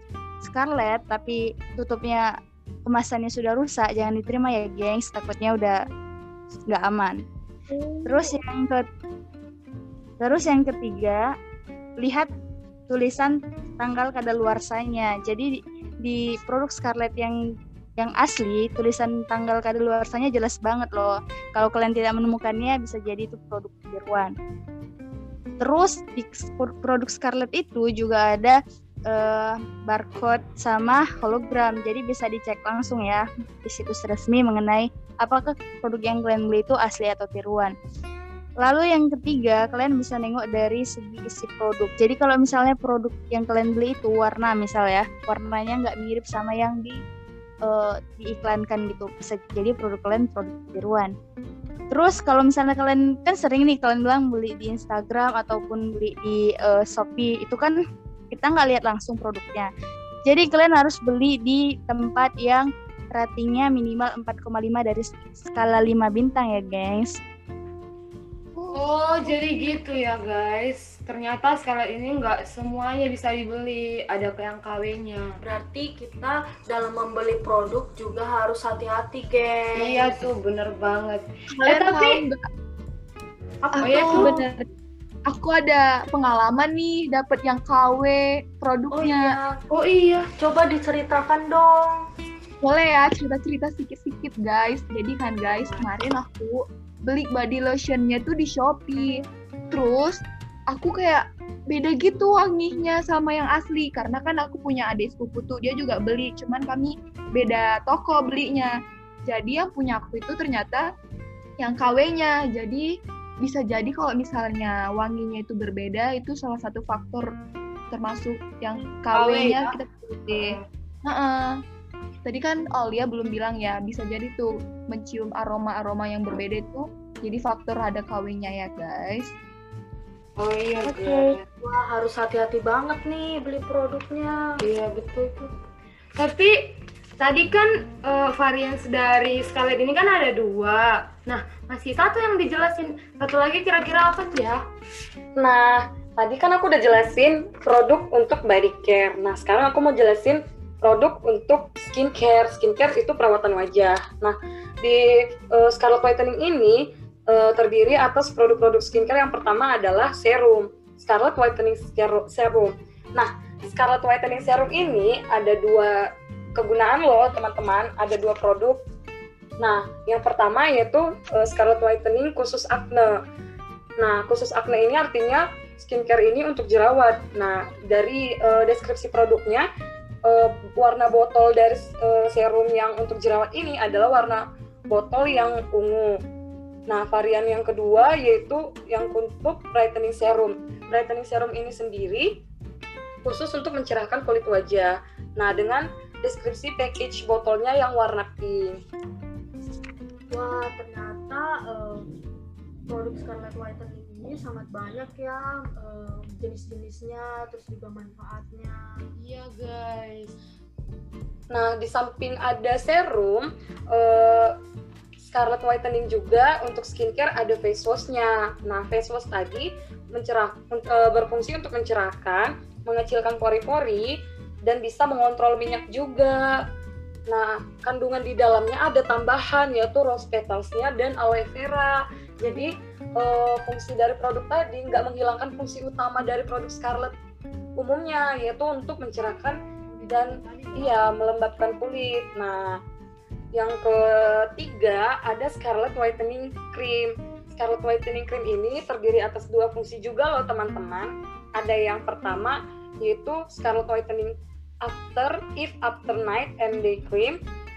Scarlett tapi tutupnya kemasannya sudah rusak, jangan diterima ya, gengs. Takutnya udah nggak aman. Terus yang ke Terus yang ketiga, lihat tulisan tanggal kadaluarsanya. Jadi di, produk Scarlett yang yang asli tulisan tanggal kadaluarsanya jelas banget loh. Kalau kalian tidak menemukannya bisa jadi itu produk tiruan. Terus di produk Scarlett itu juga ada eh, barcode sama hologram. Jadi bisa dicek langsung ya di situs resmi mengenai apakah produk yang kalian beli itu asli atau tiruan. Lalu yang ketiga, kalian bisa nengok dari segi isi produk. Jadi kalau misalnya produk yang kalian beli itu warna misal ya, warnanya nggak mirip sama yang di eh, diiklankan gitu. Bisa jadi produk kalian produk tiruan. Terus kalau misalnya kalian kan sering nih kalian bilang beli di Instagram ataupun beli di eh, Shopee itu kan kita nggak lihat langsung produknya. Jadi kalian harus beli di tempat yang ratingnya minimal 4,5 dari skala 5 bintang ya, gengs. Oh, jadi gitu ya guys. Ternyata Scarlett ini nggak semuanya bisa dibeli, ada yang KW-nya. Berarti kita dalam membeli produk juga harus hati-hati, geng. Iya tuh, bener banget. Kalian tapi- nggak? Apa Aku ya tuh? bener. Aku ada pengalaman nih dapat yang KW Oh produknya. iya, Oh iya. coba diceritakan dong. Boleh ya cerita-cerita sedikit-sedikit guys. Jadi kan guys kemarin aku beli body lotionnya tuh di Shopee. Terus aku kayak beda gitu wanginya sama yang asli karena kan aku punya adik sepupu tuh dia juga beli cuman kami beda toko belinya jadi yang punya aku itu ternyata yang KW-nya jadi bisa jadi kalau misalnya wanginya itu berbeda itu salah satu faktor termasuk yang KW KW-nya ya? kita pilih. Heeh. Tadi kan Aulia belum bilang ya, bisa jadi tuh mencium aroma-aroma yang berbeda itu jadi faktor ada KW-nya ya, guys. Oh iya, Oke. guys. Wah, harus hati-hati banget nih beli produknya. Iya betul tuh. Tapi tadi kan eh, varian dari Scarlett ini kan ada dua. Nah masih satu yang dijelasin. Satu lagi kira-kira apa tuh ya? Nah, tadi kan aku udah jelasin produk untuk body care. Nah, sekarang aku mau jelasin produk untuk skincare. Skincare itu perawatan wajah. Nah, di eh, Scarlett Whitening ini eh, terdiri atas produk-produk skincare yang pertama adalah serum. Scarlett Whitening Seru- Serum. Nah, Scarlett Whitening Serum ini ada dua kegunaan loh, teman-teman. Ada dua produk. Nah, yang pertama yaitu eh, Scarlett Whitening khusus acne. Nah, khusus acne ini artinya skincare ini untuk jerawat. Nah, dari eh, deskripsi produknya, eh, warna botol dari eh, serum yang untuk jerawat ini adalah warna botol yang ungu. Nah, varian yang kedua yaitu yang untuk brightening serum. Brightening serum ini sendiri khusus untuk mencerahkan kulit wajah. Nah, dengan deskripsi package botolnya yang warna pink. Wah, ternyata eh, produk Scarlet Whitening ini sangat banyak ya eh, jenis-jenisnya, terus juga manfaatnya. Iya guys. Nah, di samping ada serum, eh, Scarlet Whitening juga untuk skincare ada face wash-nya. Nah, face wash tadi mencerah, eh, berfungsi untuk mencerahkan, mengecilkan pori-pori, dan bisa mengontrol minyak juga. Nah, kandungan di dalamnya ada tambahan yaitu rose petalsnya dan aloe vera. Jadi, eh, fungsi dari produk tadi nggak menghilangkan fungsi utama dari produk Scarlet umumnya, yaitu untuk mencerahkan dan iya melembabkan kulit. Nah, yang ketiga ada Scarlet Whitening Cream. Scarlet Whitening Cream ini terdiri atas dua fungsi juga loh teman-teman. Ada yang pertama yaitu Scarlet Whitening After If After Night and Day Cream.